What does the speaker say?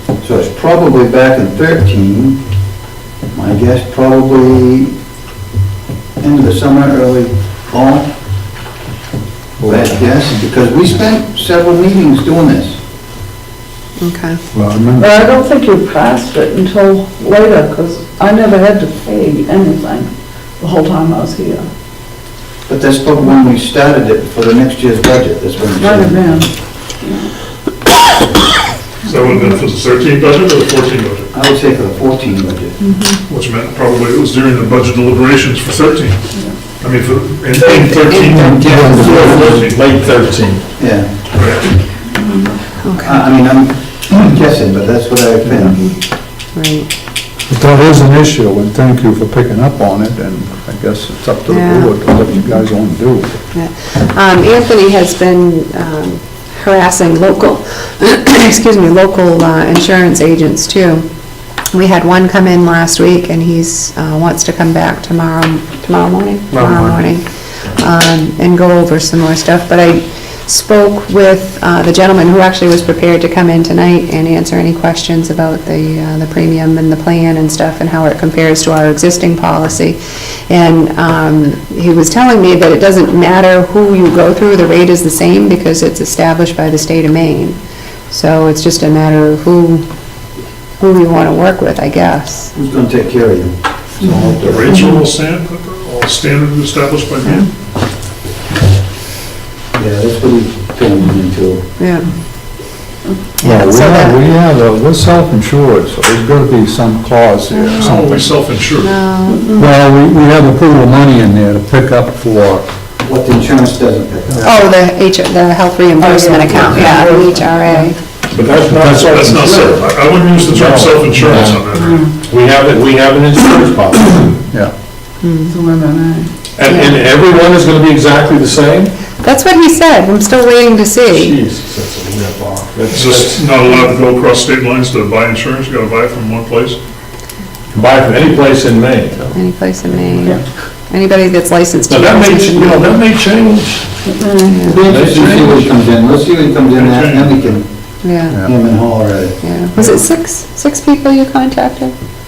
So it's probably back in thirteen. My guess probably end of the summer, early fall. Bad guess, because we spent several meetings doing this. Okay. Well, I remember, But I don't think you passed it until later, because I never had to pay anything the whole time I was here. But that's probably when we started it for the next year's budget, that's when. we Might have started. been. So it would've been for the thirteen budget or the fourteen budget, I would say for the 14 budget. which meant probably it was during the budget deliberations for thirteen. I mean, for, in in thirteen, Cleveland, fourteen, Late 13. Yeah, right. I I mean, I'm guessing, but that's what I've been. Right. but that is an issue, and thank you for picking up on it, and I guess it's up to the Yeah. board to what you guys want to do. Um, Anthony has been um, harassing local, excuse me, local uh, insurance agents too. We had one come in last week and he's, uh, wants to come back tomorrow, tomorrow morning? Tomorrow morning. um, And go over some more stuff, but I spoke with uh, the gentleman who actually was prepared to come in tonight and answer any questions about the, uh, the premium and the plan and stuff and how it compares to our existing policy. And um, he was telling me that it doesn't matter who you go through, the rate is the same because it's established by the state of Maine. So it's just a matter of who, who you want to work with, I guess. Who's going to take care of you? So I'll have The to- rates are all standard, all standard established by me. Yeah, that's what he's going into. Yeah. Well, we So have, that- we have, a- we're self-insured, so there's gotta be some clause here, or Mm-hmm. Always something. self-insured. No. Well, we, we have a pool of money in there to pick up for, What the insurance doesn't pick up. Oh, the H, the health reimbursement account, Oh, yeah, the HRA. But that's not That's not self, I I wouldn't use the term No. self-insurance on that. We have, it. we have an insurance policy. yeah. And, and everyone is gonna be exactly the same? That's what he said, I'm still waiting to see. Jesus, that's a rip off. That's It's just just, not allowed to go across state lines to buy insurance, you gotta buy it from one place. buy from any place in Maine. Any place in Maine, anybody that's licensed. to Now, that may, use it. you know, that may change. Mm-hmm. It'll be interesting to see what comes in, let's see what comes in, and then we can Yeah, him and haw at it. yeah. Was it six, six people you contacted?